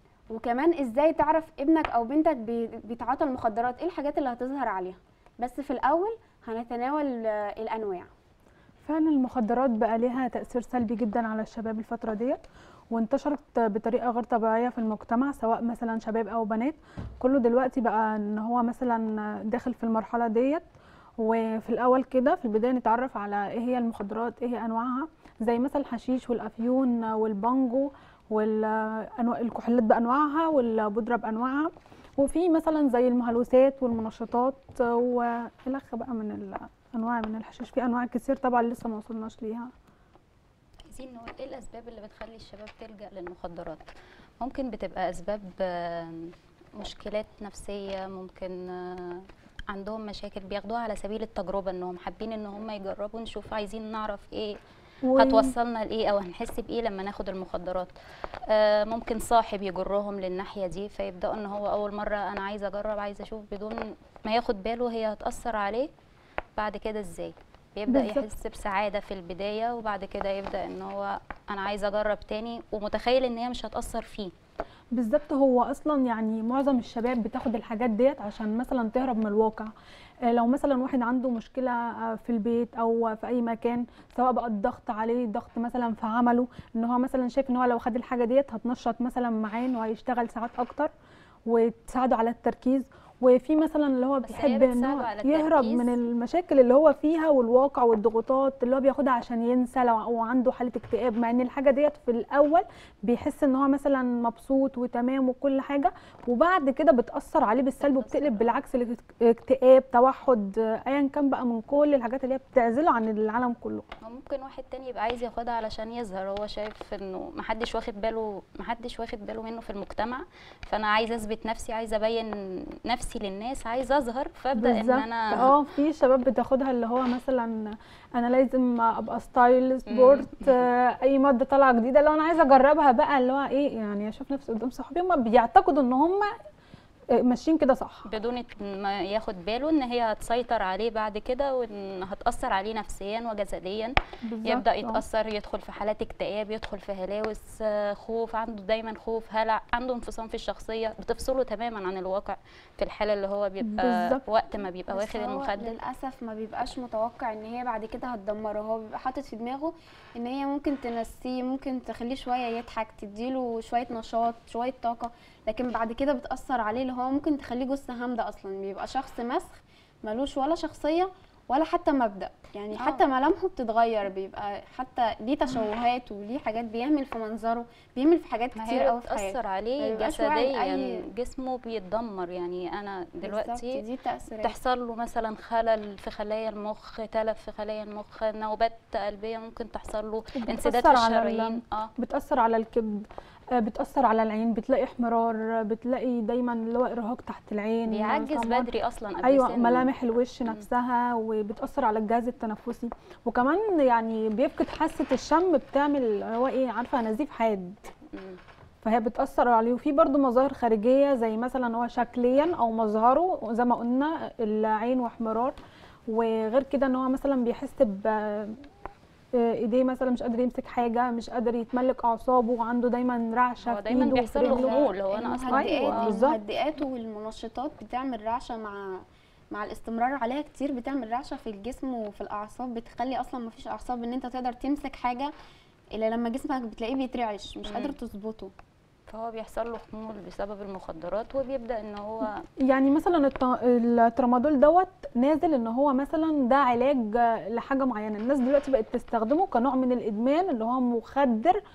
وكمان إزاي تعرف ابنك أو بنتك بي- بيتعاطى المخدرات إيه الحاجات اللي هتظهر عليها؟ بس في الأول هنتناول الأنواع. فعلا المخدرات بقى ليها تأثير سلبي جدا على الشباب الفترة ديت وانتشرت بطريقة غير طبيعية في المجتمع سواء مثلا شباب أو بنات. كله دلوقتي بقى إن هو مثلا داخل في المرحلة ديت وفي الأول كده في البداية نتعرف على إيه هي المخدرات إيه هي أنواعها. زي مثلا الحشيش والأفيون والبانجو والأنواع الكحولات بأنواعها والبودرة بأنواعها. وفي مثلا زي المهلوسات والمنشطات والأخ بقى من الأنواع من الحشيش. في أنواع كتير طبعا لسه ما وصلناش ليها. عايزين نقول إيه الأسباب اللي بتخلي الشباب تلجأ للمخدرات؟ ممكن بتبقى أسباب مشكلات نفسية ممكن آه، عندهم مشاكل بياخدوها على سبيل التجربة إنهم حابين إن هم يجربوا نشوف عايزين نعرف إيه و- هتوصلنا لإيه أو هنحس بإيه لما ناخد المخدرات. آه، ممكن صاحب يجرهم للناحية دي فيبدأوا إن هو أول مرة أنا عايزة أجرب عايزة أشوف بدون ما ياخد باله هي هتأثر عليه بعد كده إزاي؟ بيبدأ. يحس بسعادة في البداية وبعد كده يبدأ إن هو أنا عايزة أجرب تاني ومتخيل إن هي مش هتأثر فيه. بالظبط هو أصلا يعني معظم الشباب بتاخد الحاجات ديت عشان مثلا تهرب من الواقع. آه، لو مثلا واحد عنده مشكلة آه، في البيت أو في أي مكان سواء بقى الضغط عليه ضغط مثلا في عمله إن هو مثلا شايف إن هو لو خد الحاجة ديت هتنشط مثلا معاه ان هو هيشتغل ساعات أكتر وتساعده على التركيز وفي مثلا اللي هو بيحب ان هو يهرب التركيز. من المشاكل اللي هو فيها والواقع والضغوطات اللي هو بياخدها عشان ينسى لو هو عنده حالة اكتئاب مع إن الحاجة ديت في الأول بيحس إن هو مثلا مبسوط وتمام وكل حاجة وبعد كده بتأثر عليه بالسلب وبتقلب بالعكس الاكتئاب توحد ايا كان بقى من كل الحاجات اللي هي بتعزله عن العالم كله وممكن واحد تاني يبقى عايز ياخدها علشان يظهر هو شايف إنه محدش واخد باله محدش واخد باله منه في المجتمع فأنا عايزه أثبت نفسي عايزه أبين نفسي للناس عايزة أظهر فأبدأ إن أنا آه في شباب بتاخدها اللي هو مثلا أنا لازم أبقى ستايل سبورت آه، أي مادة طالعة جديدة لو أنا عايزة أجربها بقى اللي هو إيه يعني أشوف نفسي قدام صحابي هم بيعتقدوا إن هم ماشيين كده صح. بدون ما ياخد باله إن هي هتسيطر عليه بعد كده وإن هتأثر عليه نفسيا وجسديا. بالظبط، يبدأ آه. يتأثر يدخل في حالات اكتئاب يدخل في هلاوس آه، خوف عنده دايما خوف هلع عنده انفصام في الشخصية. بتفصله تماما عن الواقع في الحالة اللي هو بيبقى بالظبط. وقت ما بيبقى واخد هو المخدر. للأسف ما بيبقاش متوقع إن هي بعد كده هتدمره. هو بيبقى حاطط في دماغه إن هي ممكن تنسيه ممكن تخليه شوية يضحك تديله شوية نشاط شوية طاقة. لكن بعد كده بتأثر عليه اللي هو ممكن تخليه جثة هامدة أصلا بيبقى شخص مسخ ملوش ولا شخصية ولا حتى مبدأ. يعني آه. حتى ملامحه بتتغير بيبقى حتى ليه تشوهات وليه حاجات بيعمل في منظره بيعمل في حاجات كتير قوي في حياته. بتأثر ما عليه جسديا لأي- جسمه بيتدمر. يعني أنا دلوقتي دي تحصل له مثلا خلل في خلايا المخ تلف في خلايا المخ نوبات قلبية ممكن تحصل له انسداد في الشرايين. ال- آه. بتأثر على الكبد. آه، بتأثر على العين بتلاقي احمرار بتلاقي دايما اللي هو إرهاق تحت العين بيعجز؟ بدري أصلا أيوه. ملامح الوش نفسها وبتأثر على الجهاز التنفسي وكمان يعني بيفقد حاسة الشم بتعمل هو إيه عارفة نزيف حاد. فهي بتأثر عليه وفي برضو مظاهر خارجية زي مثلا هو شكليا أو مظهره زي ما قلنا العين واحمرار وغير كده إن هو مثلا بيحس ب ايديه مثلا مش قادر يمسك حاجة مش قادر يتملك أعصابه وعنده دايما رعشة هو في دايما بيحصل له. خمول هو أنا أصلا المهدئات والمنشطات بتعمل رعشة مع مع الاستمرار عليها كتير بتعمل رعشة في الجسم وفي الأعصاب بتخلي أصلا ما فيش أعصاب إن أنت تقدر تمسك حاجة إلا لما جسمك بتلاقيه بيترعش مش. قادر تظبطه فهو بيحصل له خمول بسبب المخدرات وبيبدا إن هو يعني مثلا الت- الترامادول دوت نازل إن هو مثلا ده علاج لحاجة معينة. الناس دلوقتي بقت تستخدمه كنوع من الإدمان اللي هو مخدر